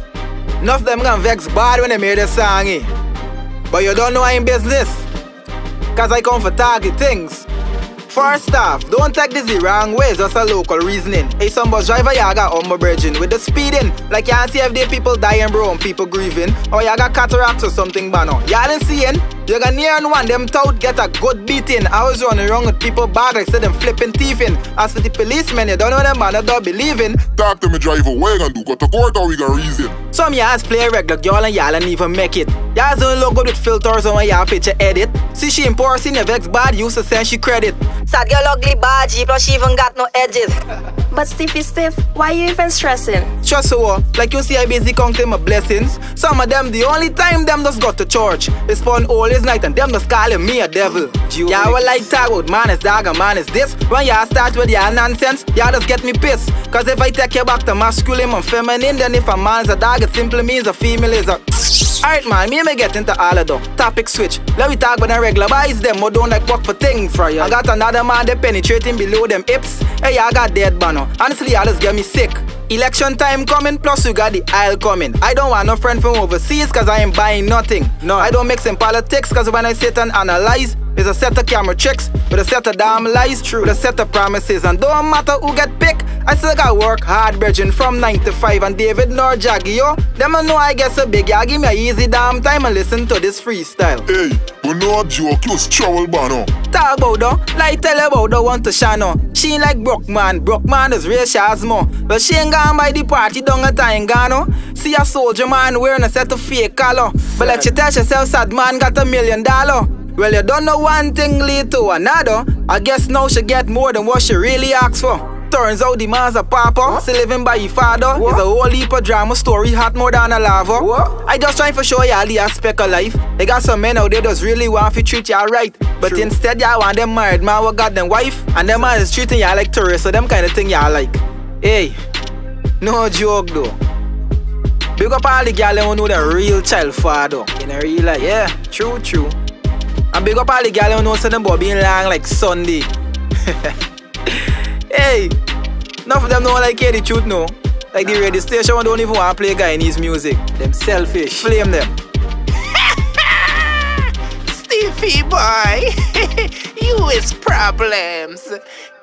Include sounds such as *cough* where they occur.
Enough of them gonna vex bad when they made a song, eh? But you don't know I'm business. Cause I come for target things. First off, don't take this the wrong way, it's just a local reasoning. Hey, some bus driver, y'all got my bridging with the speeding. Like y'all see everyday people dying, bro, and people grieving. Or y'all got cataracts or something, banner. Y'all ain't seeing? You got near and one, them tout get a good beating. I was running around with people bad, I said them flipping thieving. in. As for the policemen, you don't know them man, I don't believe in. Talk to me driver, what you gonna do? Go to court or we gonna reason? Some y'all play regular girl and y'all ain't even make it. Y'all don't look good with filters on when y'all picture edit. See she in poor, senior vex bad, used to send she credit. Sad girl ugly bad, plus she even got no edges. *laughs* But Stiffy Stiff, why you even stressing? Trust so, oh. like you see I busy counting my blessings. Some of them, the only time them just got to church. They spend all this night and them just calling me a devil. Y'all will like talk about man is dog and man is this. When y'all start with your nonsense, y'all just get me pissed. Cause if I take you back to masculine and feminine, then if a man is a dog, it simply means a female is a... *sniffs* Alright man, me may get into all of them. Topic switch. Let me talk about the regular boys them who don't like work for things for you. I got another man they penetrating below them hips. Hey, I got dead banner. Honestly, y'all just get me sick. Election time coming, plus you got the aisle coming. I don't want no friend from overseas cause I ain't buying nothing. No, I don't mix in politics cause when I sit and analyze, there's a set of camera tricks with a set of damn lies, true, with a set of promises. And don't matter who get picked, I still got work hard, bridging from 9 to 5. And David nor Jaggy, yo, them I know I get so big, y'all give me a easy damn time and listen to this freestyle. Hey, but no joke, you trouble, bano. Talk about though, like tell about the one to Shano. She ain't like Brook man, Brook man is real Shazmo. But she ain't gone by the party down at Tangano. Oh. See a soldier man wearing a set of fake color. But let you tell yourself, sad man got a million dollar. Well, you don't know one thing lead to another. I guess now she get more than what she really asked for. Turns out the man's a papa, still living by your father. What? It's a whole heap of drama story, hot more than a lava. What? I just trying to show y'all the aspect of life. They got some men out there that's really want to treat y'all right. But True. instead, y'all want them married man what got them wife. And them man is treating y'all like tourists, so them kind of thing y'all like. Hey, no joke though. Big up all the girl who know the real child father. In a real life, yeah, true, true. And big up all the girls who know say them boy being long like Sunday. *laughs* hey, enough of them know like hear the truth no. Like the radio station don't even want to play Guyanese music. Them selfish. Flame them. *laughs* Stevie boy, *laughs* you is problems.